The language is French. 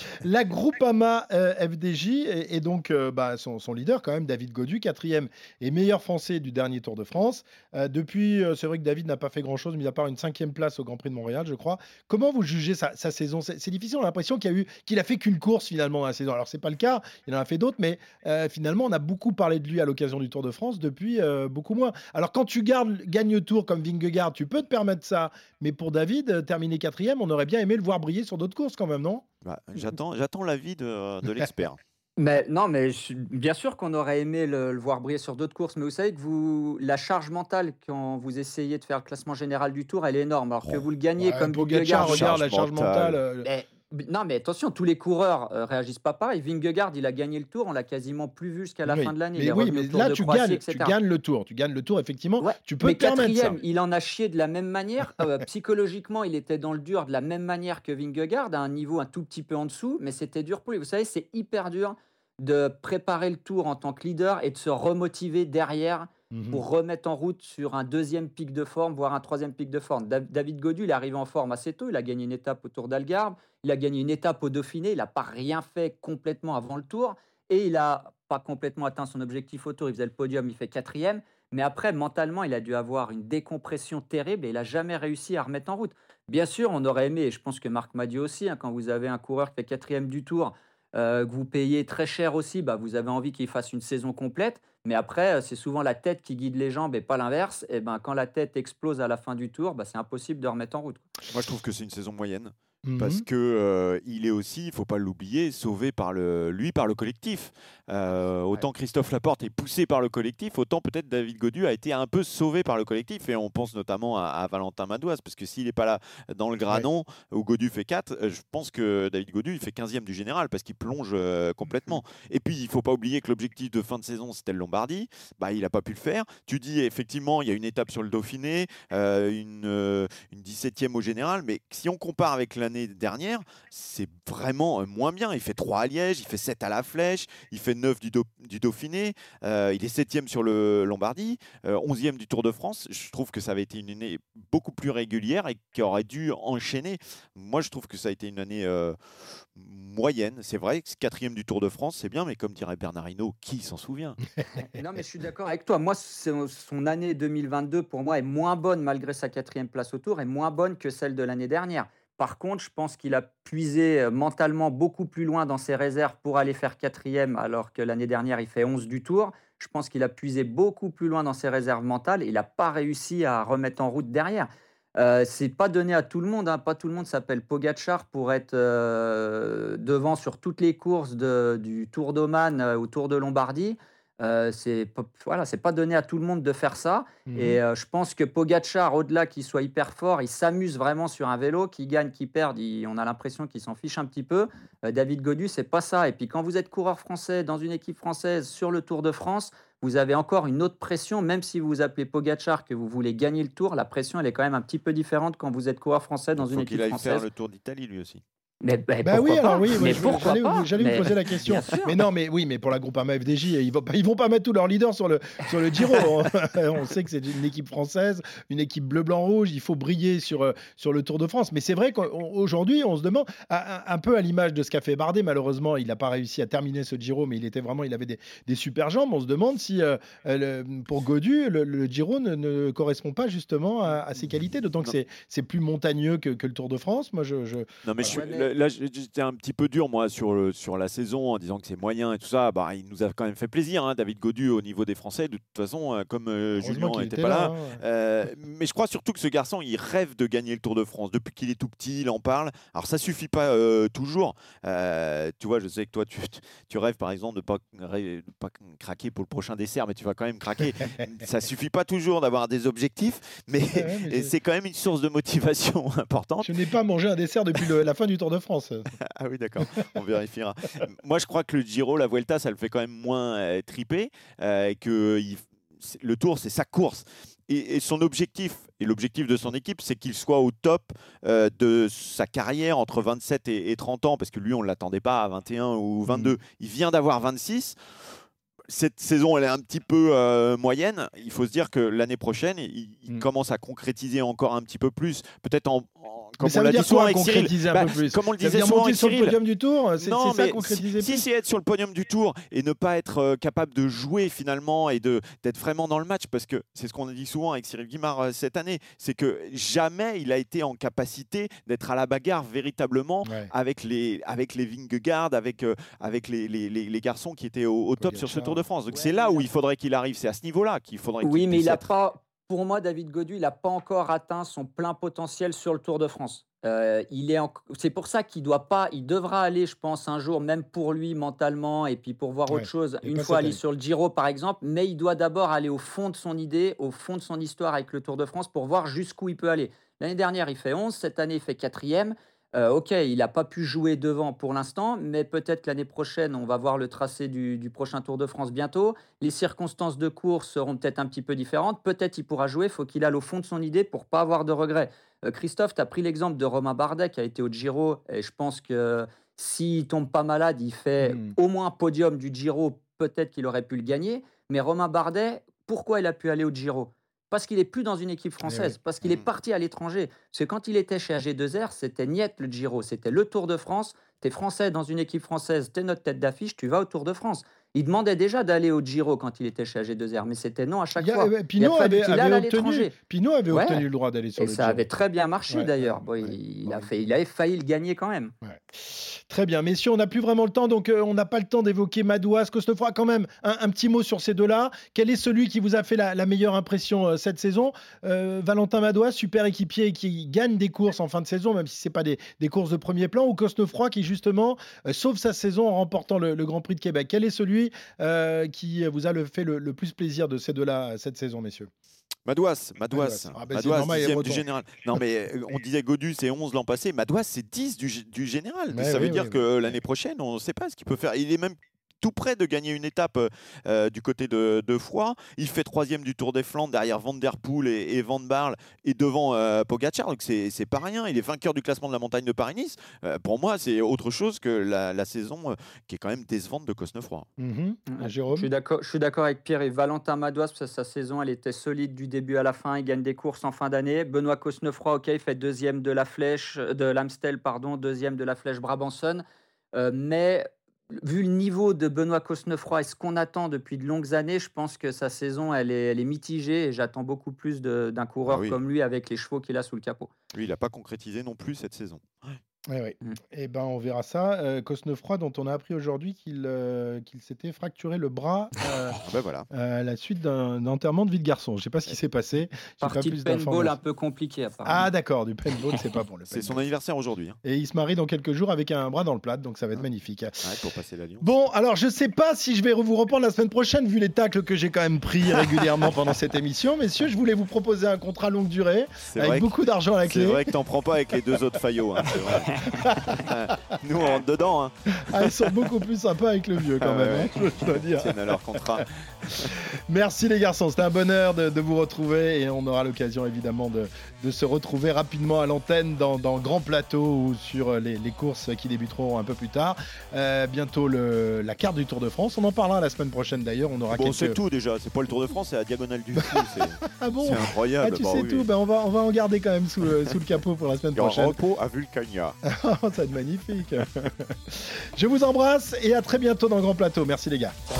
La Groupama FDJ et, et donc bah, son, son leader quand même, David Godu, quatrième et meilleur français du dernier Tour de France. Depuis, c'est vrai que David n'a pas fait grand-chose, mis à part une cinquième place au Grand Prix de Montréal, je crois. Comment vous jugez sa, sa saison? C'est difficile, on a l'impression qu'il a eu, qu'il a fait qu'une course finalement dans la saison. Alors c'est pas le cas, il en a fait d'autres, mais euh, finalement on a beaucoup parlé de lui à l'occasion du Tour de France, depuis euh, beaucoup moins. Alors quand tu gardes, gagnes le Tour comme Vingegaard, tu peux te permettre ça, mais pour David, euh, terminer quatrième, on aurait bien aimé le voir briller sur d'autres courses quand même, non? Bah, J'attends j'attends l'avis de, de l'expert. Mais non, mais je bien sûr qu'on aurait aimé le, le voir briller sur d'autres courses, mais vous savez que vous, la charge mentale quand vous essayez de faire le classement général du Tour, elle est énorme. Alors que vous le gagnez Ouais, comme Pogacar, Vingegaard, regarde la charge mentale. mentale. euh, Mais- non, mais attention, tous les coureurs euh, réagissent pas pareil. Vingegaard, il a gagné le Tour, on l'a quasiment plus vu jusqu'à la oui. fin de l'année. Il Mais est oui, mais là tu Croatie, gagnes, etc. tu gagnes le tour, tu gagnes le tour effectivement. Ouais, Tu peux mais te permettre ça. quatrième, il en a chié de la même manière. Euh, psychologiquement, il était dans le dur de la même manière que Vingegaard, à un niveau un tout petit peu en dessous, mais c'était dur pour lui. Vous savez, c'est hyper dur de préparer le tour en tant que leader et de se remotiver derrière Mhm. pour remettre en route sur un deuxième pic de forme, voire un troisième pic de forme. Da- David Godu, il est arrivé en forme assez tôt. Il a gagné une étape au Tour d'Algarve. Il a gagné une étape au Dauphiné. Il n'a pas rien fait complètement avant le Tour. Et il n'a pas complètement atteint son objectif au Tour. Il faisait le podium, il fait quatrième. Mais après, mentalement, il a dû avoir une décompression terrible et il n'a jamais réussi à remettre en route. Bien sûr, on aurait aimé, et je pense que Marc m'a dit aussi, hein, quand vous avez un coureur qui fait quatrième du Tour, euh, que vous payez très cher aussi, bah, vous avez envie qu'il fasse une saison complète. Mais après, euh, c'est souvent la tête qui guide les jambes et pas l'inverse. Et ben, quand la tête explose à la fin du tour, bah, c'est impossible de remettre en route. Moi, je trouve que c'est une saison moyenne. Parce Mhm. que euh, il est aussi, il faut pas l'oublier, sauvé par le, lui par le collectif. Euh, autant Christophe Laporte est poussé par le collectif, autant peut-être David Godu a été un peu sauvé par le collectif. Et on pense notamment à, à Valentin Madoise, parce que s'il n'est pas là dans le granon où Godu fait 4, euh, je pense que David Godu il fait 15e du général parce qu'il plonge euh, complètement. Et puis il faut pas oublier que l'objectif de fin de saison c'était le Lombardie, bah il n'a pas pu le faire. Tu dis effectivement il y a une étape sur le Dauphiné, une, une 17e au général, mais si on compare avec l'année dernière, c'est vraiment euh, moins bien. Il fait 3 à Liège, il fait 7 à la Flèche, il fait 9 du, Dau- du Dauphiné, euh, il est 7e sur le Lombardie, euh, 11e du Tour de France. Je trouve que ça avait été une année beaucoup plus régulière et qui aurait dû enchaîner. Moi, je trouve que ça a été une année euh, moyenne. C'est vrai que 4e du Tour de France, c'est bien, mais comme dirait Bernard Hinault, qui s'en souvient? Non, mais je suis d'accord avec toi. Moi, son année 2022, pour moi, est moins bonne malgré sa quatrième place au tour, et moins bonne que celle de l'année dernière. Par contre, je pense qu'il a puisé euh, mentalement beaucoup plus loin dans ses réserves pour aller faire quatrième, alors que l'année dernière, il fait 11 du tour. Je pense qu'il a puisé beaucoup plus loin dans ses réserves mentales. Il n'a pas réussi à remettre en route derrière. Euh, c'est pas donné à tout le monde. hein. Pas tout le monde s'appelle Pogachar pour être euh, devant sur toutes les courses du Tour d'Oman euh, ou Tour de Lombardie. Euh, c'est pas- voilà, c'est pas donné à tout le monde de faire ça. Mhm. Et euh, je pense que Pogachar, au-delà qu'il soit hyper fort, il s'amuse vraiment sur un vélo, qu'il gagne, qu'il perde. il- on a l'impression qu'il s'en fiche un petit peu. Euh, David Godu, c'est pas ça. Et puis quand vous êtes coureur français dans une équipe française sur le Tour de France, vous avez encore une autre pression, même si vous vous appelez Pogachar, que vous voulez gagner le Tour, la pression elle est quand même un petit peu différente quand vous êtes coureur français dans Il une équipe qu'il aille française. faire le Tour d'Italie lui aussi. Mais, mais Bah oui, alors oui, mais pourquoi j'allais vous, j'allais vous Mais- poser la question. Mais non, mais oui, mais pour la Groupama FDJ, ils vont ils vont pas mettre tous leurs leaders sur le sur le Giro. on sait que c'est une équipe française, une équipe bleu blanc rouge. Il faut briller sur euh, sur le Tour de France. Mais c'est vrai qu'aujourd'hui, on se demande à- un peu à l'image de ce qu'a fait Bardet. Malheureusement, il n'a pas réussi à terminer ce Giro, mais il était vraiment, il avait des, des super jambes. On se demande si euh, euh, le- pour Godu, le, le Giro ne, ne correspond pas justement à, à ses qualités. D'autant que c'est c'est plus montagneux que, que le Tour de France. Moi, je, je- Non mais je suis- là, j'étais un petit peu dur moi sur, le, sur la saison en disant que c'est moyen et tout ça. Bah, il nous a quand même fait plaisir, hein, David Godu au niveau des Français. De toute façon, euh, comme euh, Julien n'était était pas là. euh, mais je crois surtout que ce garçon, il rêve de gagner le Tour de France. Depuis qu'il est tout petit, il en parle. Alors ça suffit pas euh, toujours. Tu vois, je sais que toi, tu, tu rêves par exemple de pas, ré- de pas craquer pour le prochain dessert, mais tu vas quand même craquer. ça suffit pas toujours d'avoir des objectifs, mais, Ouais, c'est quand même une source de motivation importante. Je n'ai pas mangé un dessert depuis le- la fin du Tour de France. Ah oui, d'accord, on vérifiera. Moi, je crois que le Giro, la Vuelta, ça le fait quand même moins euh, triper. euh, que il- le Tour, c'est sa course. Et, et son objectif, et l'objectif de son équipe, c'est qu'il soit au top euh, de sa carrière entre 27 et, et 30 ans, parce que lui, on ne l'attendait pas à 21 ou 22. Il vient d'avoir 26. Cette saison, elle est un petit peu euh, moyenne. Il faut se dire que l'année prochaine, il, il Mm. commence à concrétiser encore un petit peu plus. Peut-être en, en- comme on l'a dit souvent avec Cyril. Bah, peu plus Comme on le disait souvent avec sur le Cyril. podium du Tour C'est Non, c'est ça concrétiser si, c'est être sur le podium du tour et ne pas être euh, capable de jouer finalement et d'être vraiment dans le match, parce que c'est ce qu'on a dit souvent avec Cyril Guimard euh, cette année, c'est que jamais il a été en capacité d'être à la bagarre véritablement Ouais. avec les avec les Vingegaard, avec euh, avec les, les, les- les garçons qui étaient au, au top sur ce. Tour de France. Donc Ouais, c'est là mais où il faudrait qu'il arrive, c'est à ce niveau-là qu'il faudrait. Oui, qu'il mais puisse il a être. pas. Pour moi, David Godu, il n'a pas encore atteint son plein potentiel sur le Tour de France. Euh, il est en- C'est pour ça qu'il doit pas. Il devra aller, je pense, un jour, même pour lui mentalement, et puis pour voir Ouais, autre chose. Une fois aller sur le Giro, par exemple, mais il doit d'abord aller au fond de son idée, au fond de son histoire avec le Tour de France pour voir jusqu'où il peut aller. L'année dernière, il fait 11, cette année, il fait quatrième. Euh, ok, il n'a pas pu jouer devant pour l'instant, mais peut-être l'année prochaine, on va voir le tracé du, du prochain Tour de France bientôt. Les circonstances de course seront peut-être un petit peu différentes. Peut-être il pourra jouer. faut qu'il aille au fond de son idée pour pas avoir de regrets. Euh, Christophe, tu as pris l'exemple de Romain Bardet qui a été au Giro. Et je pense que s'il tombe pas malade, il fait Mm. au moins podium du Giro. Peut-être qu'il aurait pu le gagner. Mais Romain Bardet, pourquoi il a pu aller au Giro? Parce qu'il est plus dans une équipe française, parce qu'il est Mhm. parti à l'étranger. Parce que quand il était chez AG2R, c'était Niet le Giro, c'était le Tour de France. Tu es français dans une équipe française, tu es notre tête d'affiche, tu vas au Tour de France. Il demandait déjà d'aller au Giro quand il était chez AG2R, mais c'était non à chaque a- fois. Il a Pinot avait, obtenu. Pinot avait Ouais. obtenu le droit d'aller sur Et le ça Giro. avait très bien marché Ouais, d'ailleurs. Bon, il, a fait, il avait failli le gagner quand même. Très bien, messieurs, on n'a plus vraiment le temps, donc euh, on n'a pas le temps d'évoquer Madouas, Cosnefroy. Quand même, un, un petit mot sur ces deux-là. Quel est celui qui vous a fait la, la meilleure impression euh, cette saison? Euh, Valentin Madouas, super équipier qui gagne des courses en fin de saison, même si ce pas des, des courses de premier plan, ou Cosnefroy qui justement sauve sa saison en remportant le, le Grand Prix de Québec. Quel est celui euh, qui vous a le, fait le, le plus plaisir de ces deux-là cette saison, messieurs? Madouas, Madouas, Madouas. Ah bah, c'est Madouas, normal, il est dixième breton. du général. Non mais euh, on disait Godus c'est 11 l'an passé, Madouas c'est 10 du, gé- du général. Ça oui, veut dire oui, que l'année prochaine, on ne sait pas ce qu'il peut faire. Il est même tout près de gagner une étape euh, euh, du côté de, de Foix. Il fait troisième du Tour des Flandres derrière Van Der Poel et, et Van Barle et devant euh, Pogacar. Donc c'est c'est pas rien. Il est vainqueur du classement de la montagne de Paris-Nice. Euh, pour moi, c'est autre chose que la, la saison euh, qui est quand même décevante de Cosnefroy. Ouais. Jérôme Je suis d'accord, je suis d'accord avec Pierre et Valentin Madouas, parce que sa saison, elle était solide du début à la fin. Il gagne des courses en fin d'année. Benoît Cosnefroy, ok, il fait deuxième de la flèche, de l'Amstel, pardon, deuxième de la flèche Brabanson. Euh, mais vu le niveau de Benoît Cosnefroy et ce qu'on attend depuis de longues années, je pense que sa saison, elle est, elle est mitigée et j'attends beaucoup plus d'un coureur Ah oui. comme lui avec les chevaux qu'il a sous le capot. Lui, il n'a pas concrétisé non plus cette saison. Oui, oui. Mm. Eh ben, on verra ça. Euh, Cosnefroy, dont on a appris aujourd'hui qu'il euh, qu'il s'était fracturé le bras euh, Ah ben voilà. à la suite d'un enterrement de vie de garçon. Je ne sais pas ce qui s'est passé. J'ai pas Partie plus paintball un peu apparemment. Ah d'accord, du paintball, c'est pas le C'est son anniversaire aujourd'hui, hein. Et il se marie dans quelques jours avec un bras dans le plat, donc ça va Ah. être magnifique. Ouais, pour passer la Lyon. Bon, alors je sais pas si je vais vous reprendre la semaine prochaine, vu les tacles que j'ai quand même pris régulièrement pendant cette émission. Messieurs, je voulais vous proposer un contrat longue durée, C'est avec que- beaucoup d'argent à la c'est clé. vrai que t'en prends pas avec les deux autres faillots. hein, c'est. Nous, on rentre dedans. Hein. Ah, ils sont beaucoup plus sympas avec le vieux quand Ah même, hein, je dois dire. Tiennent à leur contrat. Merci les garçons, c'était un bonheur de, de vous retrouver et on aura l'occasion évidemment de, de se retrouver rapidement à l'antenne dans, dans Grand Plateau ou sur les, les courses qui débuteront un peu plus tard. Euh, bientôt le- la carte du Tour de France, on en parlera la semaine prochaine d'ailleurs, on aura Bon, quelques... c'est tout déjà. C'est pas le Tour de France, c'est la diagonale du fou. Ah bon c'est ah, incroyable. tu Bah sais oui. tout, ben, on, va, on va en garder quand même sous le, sous le capot pour la semaine prochaine. repos à Vulcania. ça va être magnifique. Je vous embrasse et à très bientôt dans Grand Plateau. Merci les gars.